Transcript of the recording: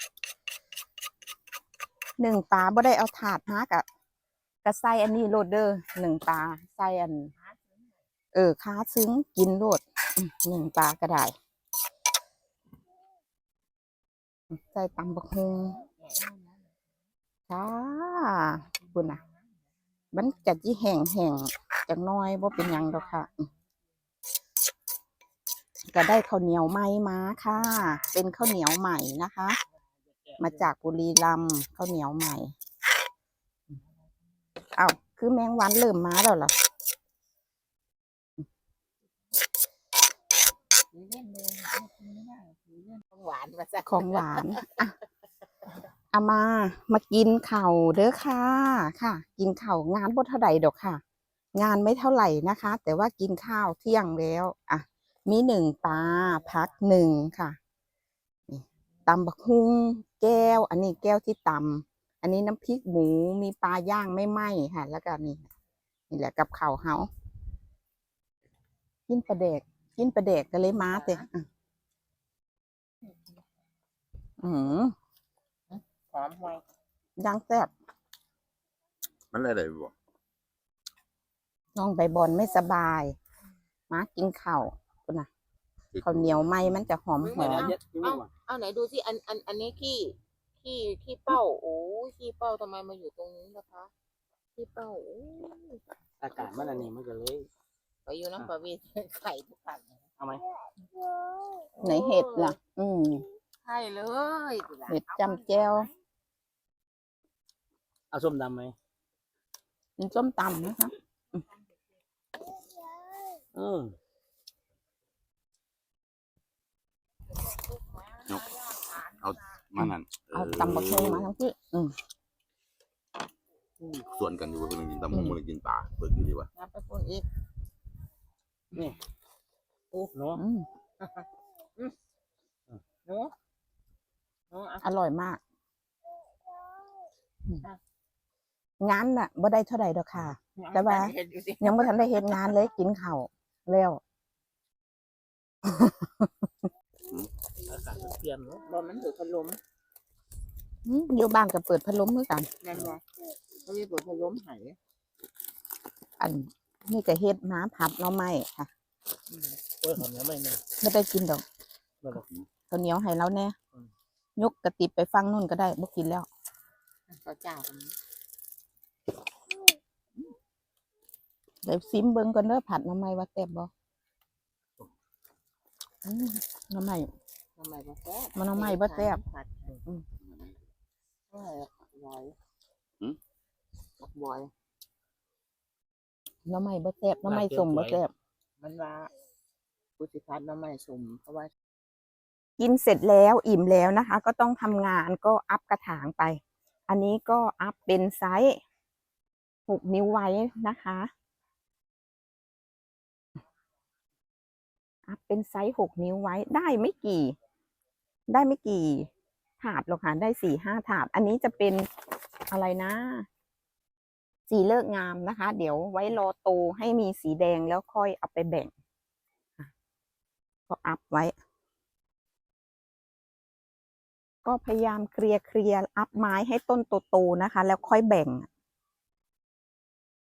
หนึ่งปลาบ่ได้เอาถาดมากอะกะใส่อันนี้โรดเดอร์หนึ่งปลาใส่อัน เออค้าซึ้งกินโรดหนึ่งปลาก็ได้ใส่ตำบักฮงค่ะคุณน่ะมันจะจีแห้งแห้งจังน้อยว่าเป็นยังดอกค่ะ ก็ได้ข้าวเหนียวไหมมาค่ะ เป็นข้าวเหนียวใหม่นะคะ มาจากบุรีรัมย์ข้าวเหนียวใหม่อ้าวคือแมงวันเริ่มมาแล้วเหรอหวานมาสักของหวานอะเอามา มากินข้าวเด้อค่ะ ค่ะ กินข้าวงานบ่เท่าใดดอกค่ะ งานไม่เท่าไหร่นะคะ แต่ว่ากินข้าวเที่ยงแล้ว อะ มีหนึ่งปลาพักหนึ่งค่ะนี่ ตำบักฮุงแก้ว อันนี้แก้วที่ตำอันนี้น้ำพริกหมูมีปลาย่างไม่ไหม้ค่ะ แล้วก็นี่นี่แหละกับข้าวเฮากินปลาเด็กกินปลาเด็กก็เลยมาเตะอะอืมหอมหวยยังแซ่บมันอะไรบ่น้องใบบอลไม่สบาย มากินข้าวพุ่นนะ ข้าวเหนียวไหมมันจะหอมหอมเอาเอาไหนดูสิอันอันอันนี้ขี้ขี้ขี้เป้าโอ้ยขี้เป้าทำไมมาอยู่ตรงนี้ล่ะคะขี้เป้าโอ้ยอากาศมันอันนี้มันก็เลยไปอยู่น้ำปลาวีไข่ทุกขันเอาไหมไหนเห็ดล่ะ อืมใช่เลยเห็ดจำแจ้วเอาส้มดำไหมเป็นส้มตำนะคะเออ เอามันนั่นเอาตำบักเฮงมาทั้งที่อืมส่วนกันอยู่ว่าเพิ่นกินตำมงมันกินปลาเปิดอยู่ดีวะน้ำไปปนอีกนี่โอ้เนาะอืมหนูหนูอะอร่อยมากอืมงานน่ะบ่ได้เท่าใดดอกค่ะ แต่ว่า เห็นอยู่สิยังไม่ทันได้เฮ็ดงานเลยกินข้าวแล้วอากาศมันเปลี่ยนเนาะบอมันถือพัดลมอืมอยู่บ้านก็เปิดพัดลมเหมือนกัน นั่นไงเขาเรียกว่าพัดลมไหายอันนี่ก็เฮ็ดหมาผัดหน่อไม้ค่ะโอ้ยหอมเนี้ยไม่เนี่ยไม่ได้กินดอกมันบอก ข้าวเหนียวให้เราแน่อืม ยกกระติบไปฟังนู่นก็ได้บ่กินแล้ว เขาเจ้ากันนี้เดี๋ยวซิมเบิ่งก่อนเด้อผัดหน่อไม้ว่าแซ่บบ่อืมหน่อไม้ ทำไมบ่แซ่บมันเอาใหม่บ่แซ่บผัดอืมเออบอยหืมบอยหน่อไม้บ่แซ่บหน่อไม้ส้มบ่แซ่บมันว่ากุศิพัฒน์น้ำไม่สมเพราะว่ากินเสร็จแล้วอิ่มแล้วนะคะ ก็ต้องทำงานก็อัพกระถางไป อันนี้ก็อัพเป็นไซส์หกนิ้วไว้นะคะ อัพเป็นไซส์หกนิ้วไว้ได้ไม่กี่ ได้ไม่กี่ถาดหรอกค่ะได้สี่ห้าถาด อันนี้จะเป็นอะไรนะ สีเลิกงามนะคะ เดี๋ยวไว้รอโตให้มีสีแดงแล้วค่อยเอาไปแบ่งก็อัพไว้ ก็พยายามเคลียร์เคลียร์อัพไม้ให้ต้นโตๆนะคะ แล้วค่อยแบ่ง